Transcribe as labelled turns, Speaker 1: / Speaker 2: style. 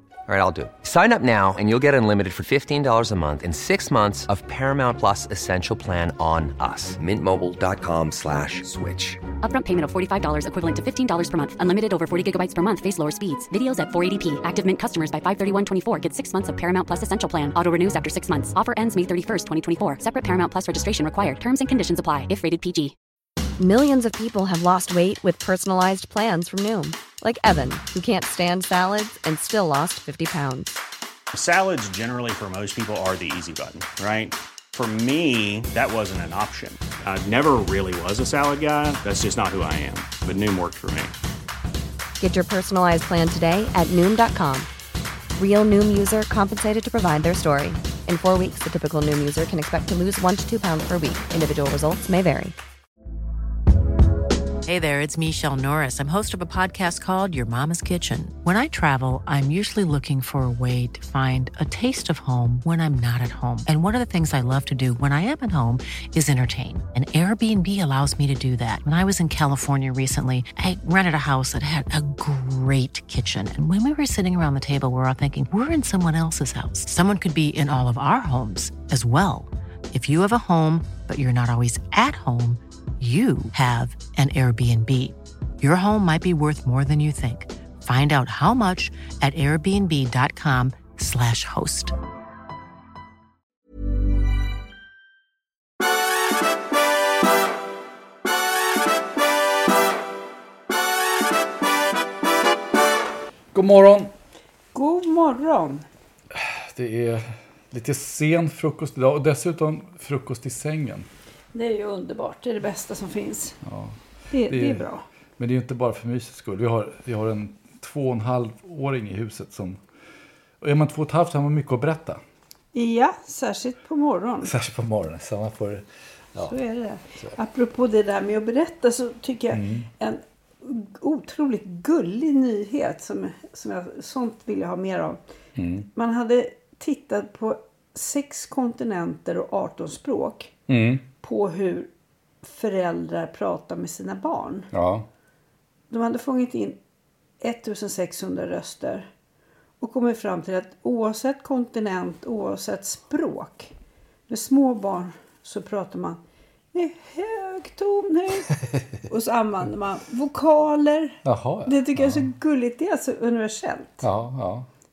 Speaker 1: All right, I'll do. Sign up now and you'll get unlimited for $15 a month in six months of Paramount Plus Essential Plan on us. Mintmobile.com slash switch.
Speaker 2: Upfront payment of $45 equivalent to $15 per month. Unlimited over 40 gigabytes per month. Face lower speeds. Videos at 480p. Active Mint customers by 531.24 get six months of Paramount Plus Essential Plan. Auto renews after six months. Offer ends May 31st, 2024. Separate Paramount Plus registration required. Terms and conditions apply if rated PG.
Speaker 3: Millions of people have lost weight with personalized plans from Noom. Like Evan, who can't stand salads and still lost 50 pounds.
Speaker 4: Salads, generally, for most people, are the easy button, right? For me, that wasn't an option. I never really was a salad guy. That's just not who I am. But Noom worked for me.
Speaker 3: Get your personalized plan today at Noom.com. Real Noom user compensated to provide their story. In four weeks, the typical Noom user can expect to lose one to two pounds per week. Individual results may vary.
Speaker 5: Hey there, it's Michelle Norris. I'm host of a podcast called Your Mama's Kitchen. When I travel, I'm usually looking for a way to find a taste of home when I'm not at home. And one of the things I love to do when I am at home is entertain. And Airbnb allows me to do that. When I was in California recently, I rented a house that had a great kitchen. And when we were sitting around the table, we're all thinking, we're in someone else's house. Someone could be in all of our homes as well. If you have a home, but you're not always at home, you have an Airbnb. Your home might be worth more than you think. Find out how much at airbnb.com/slash host.
Speaker 6: God morgon!
Speaker 7: God morgon!
Speaker 6: Det är lite sen frukost idag och dessutom frukost i sängen.
Speaker 7: Det är ju underbart. Det är det bästa som finns.
Speaker 6: Ja.
Speaker 7: Det,
Speaker 6: Det är-
Speaker 7: det är bra.
Speaker 6: Men det är ju inte bara för mysets skull. Vi har, vi har en två och en halv åring i huset som... Och är man två och ett halvt så har man mycket att berätta.
Speaker 7: Ja, särskilt på morgonen.
Speaker 6: Särskilt på morgonen. Så man får... Ja.
Speaker 7: Så är det. Apropå det där med att berätta så tycker jag
Speaker 6: Mm.
Speaker 7: en otroligt gullig nyhet som, som jag, sånt vill jag ha mer av.
Speaker 6: Mm.
Speaker 7: Man hade tittat på sex kontinenter och 18 språk
Speaker 6: Mm.
Speaker 7: på hur föräldrar pratar med sina barn.
Speaker 6: Ja.
Speaker 7: De hade fångat in 1600 röster och kommit fram till att oavsett kontinent, oavsett språk, med små barn så pratar man med hög tonhöjd och så använder man vokaler.
Speaker 6: Jaha, ja.
Speaker 7: Det tycker jag är så gulligt. Det är alltså universellt.
Speaker 6: Ja, ja.